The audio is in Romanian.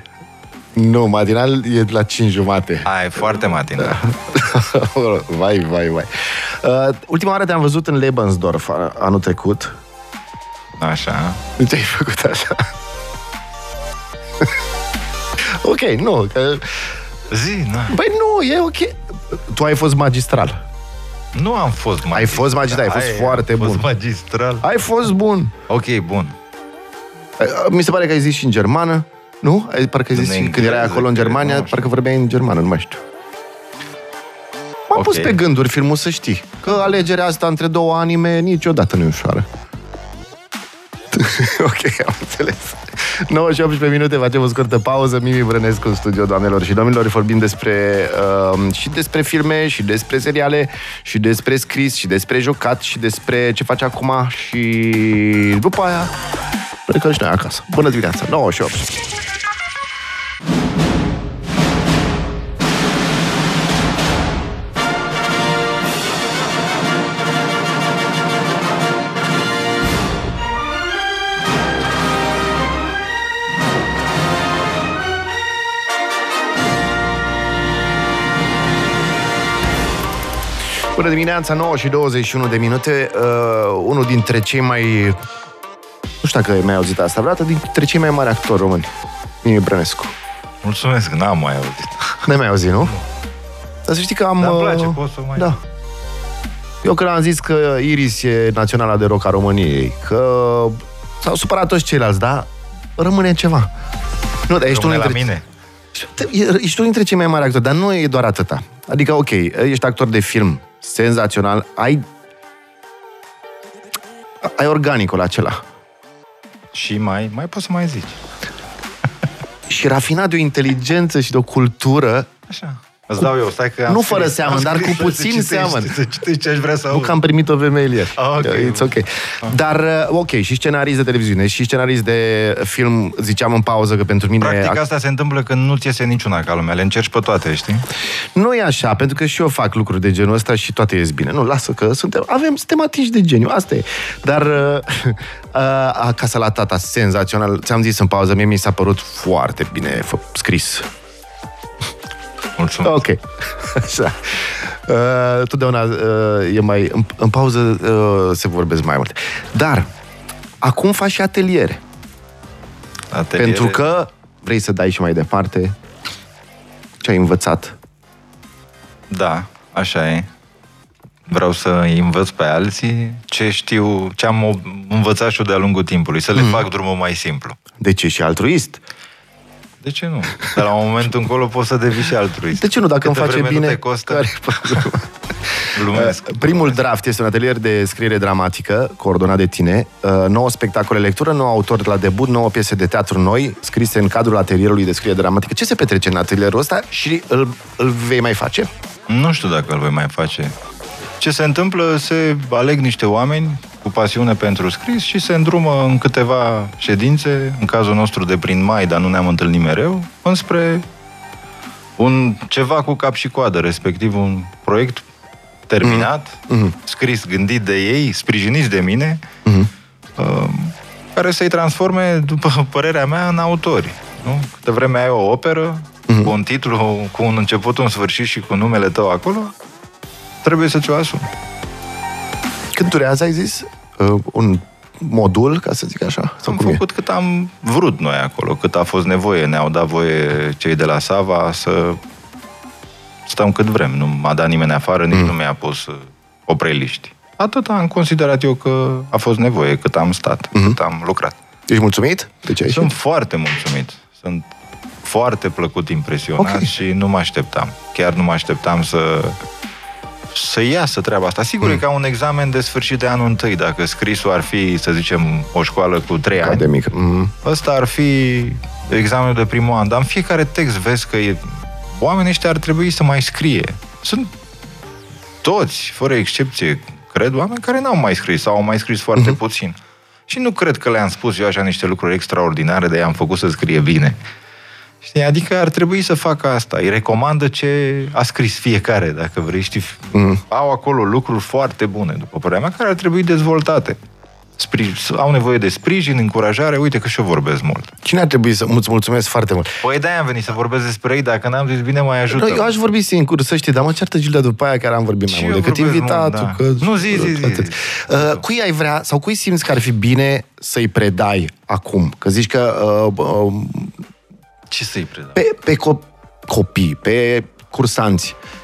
Nu, matinal e la 5 jumate. Ai, foarte Da. matinal. vai, vai, vai. Uh, ultima oară te-am văzut în Lebensdorf a- anul trecut. Așa. De ce ai făcut așa? ok, nu, că... Zi, na. Băi, nu, e ok. Tu ai fost magistral. Nu am fost magistral. fost magistral, ai fost foarte Am bun. fost magistral. Ai fost bun. Uh, Ok, bun. Mi se pare că ai zis și în germană, nu? Ai, parcă ai În zis și când engleză, erai acolo în cred, Germania, nu știu. parcă vorbeai în germană, nu mai știu. M-a Ok. pus pe gânduri filmul să știi că alegerea asta între două anime niciodată nu e ușoară. ok, am înțeles. 9 și 18 minute, facem o scurtă pauză. Mimi Brănescu în studio, doamnelor și domnilor. Vorbim despre, uh, și despre filme, și despre seriale, și despre scris, și despre jocat, și despre ce face acum și după aia plecăm și noi acasă. Bună dimineața, 9 și 8. Bună dimineața, 9 și 21 de minute. Uh, unul dintre cei mai... Nu știu dacă mi-ai auzit asta vreodată, dintre cei mai mari actori români. Mimi Brănescu. Mulțumesc, n-am mai auzit. N-ai mai auzit, nu? Dar să știi că am... Dar îmi uh, place, pot să mai- Da. Eu când am zis că Iris e naționala de rock a României, că s-au supărat toți ceilalți, dar rămâne ceva. Nu, dar ești Rămâne unul la dintre... mine. E- Ești unul dintre cei mai mari actori, dar nu e doar atâta. Adică, ok, ești actor de film, senzațional, ai... Ai organicul acela. Și mai, mai poți să mai zici. Și rafinat de o inteligență și de o cultură Așa. Îți dau eu, stai că am Nu scris- fără seamăn, am dar scris cu să puțin citești, seamăn. Să citești ce aș vrea să Nu aud. că am primit o femeie ieri. Ah, ok. Ah. It's ok. Dar, uh, ok, și scenarii de televiziune, și scenarii de film, ziceam în pauză că pentru mine... Practic asta se întâmplă când nu-ți iese niciuna ca lumea, le încerci pe toate, știi? Nu e așa, pentru că și eu fac lucruri de genul ăsta și toate ies bine. Nu, lasă că suntem, avem, suntem atinși de geniu, asta e. Dar uh, uh, Acasă la tata, senzațional, ți-am zis în pauză, mie mi s-a părut foarte bine fă- scris. Mulțumesc. Ok. Așa. Uh, totdeauna uh, e mai... În, în pauză uh, se vorbesc mai mult. Dar, acum faci și ateliere. Ateliere. Pentru că vrei să dai și mai departe ce ai învățat. Da, așa e. Vreau să îi învăț pe alții ce știu, ce am ob- învățat și eu de-a lungul timpului, să le mm. fac drumul mai simplu. De ce și altruist? De ce nu? De la un moment încolo poți să devii și altruist. De ce nu, dacă Câtă îmi face vreme bine... Nu te costă, care care... e problema? glumesc. Primul draft este un atelier de scriere dramatică, coordonat de tine, uh, nouă spectacole lectură, nouă autor la debut, nouă piese de teatru noi, scrise în cadrul atelierului de scriere dramatică. Ce se petrece în atelierul ăsta și îl, îl vei mai face? Nu știu dacă îl voi mai face. Ce se întâmplă, se aleg niște oameni cu pasiune pentru scris și se îndrumă în câteva ședințe, în cazul nostru de prin mai, dar nu ne-am întâlnit mereu, înspre un ceva cu cap și coadă, respectiv un proiect terminat, mm-hmm. scris, gândit de ei, sprijiniți de mine, mm-hmm. care să-i transforme, după părerea mea, în autori. Nu? Câte vreme ai o operă, Mhm. mm-hmm. cu un titlu, cu un început, un sfârșit și cu numele tău acolo, trebuie să ți-o asumi. Cât durează, ai zis? Uh, un modul, ca să zic așa? Sau Am cum e? făcut cât am vrut noi acolo, cât a fost nevoie. Ne-au dat voie cei de la Sava să stăm cât vrem. Nu m-a dat nimeni afară, Mhm. nici mm. nu mi-a pus uh, opreliști. Atât am considerat eu că a fost nevoie, cât am stat, Mhm. mm-hmm. cât am lucrat. Ești mulțumit de ce ai Sunt ieșit? foarte mulțumit. Sunt foarte plăcut impresionat Ok. okay. și nu mă așteptam. Chiar nu mă așteptam să să iasă treaba asta. Sigur, mm. e ca un examen de sfârșit de anul întâi. Dacă scrisul ar fi, să zicem, o școală cu trei ani, Academic. Mm. Ăsta ar fi examenul de primul an, dar în fiecare text vezi că e... oamenii ăștia ar trebui să mai scrie. Sunt toți, fără excepție, cred, oameni care n-au mai scris sau au mai scris foarte puțin. Și nu cred că le-am spus eu așa niște lucruri extraordinare, de i-am făcut să scrie bine. Știi? Adică ar trebui să facă asta. Îi recomandă ce a scris fiecare, dacă vrei. Știi? Mm. Au acolo lucruri foarte bune, după părerea mea, care ar trebui dezvoltate. Spri- au nevoie de sprijin, încurajare. Uite că și eu vorbesc mult. Cine ar trebui să... Îți mulțumesc foarte mult. Păi de-aia am venit să vorbesc despre ei. Dacă n-am zis bine, mai ajută. Nu, eu aș vorbi singur, să știi, dar mă ceartă Gilda după aia care am vorbit mai Și mult eu decât vorbesc invitatul. mult, da. că... Nu, zi, zi, zi. Atât. Uh, cui ai vrea sau cui simți că ar fi bine să-i predai acum? Că zici că uh, uh, Ce să-i predau? pe, pe co- copii, pe cursanți,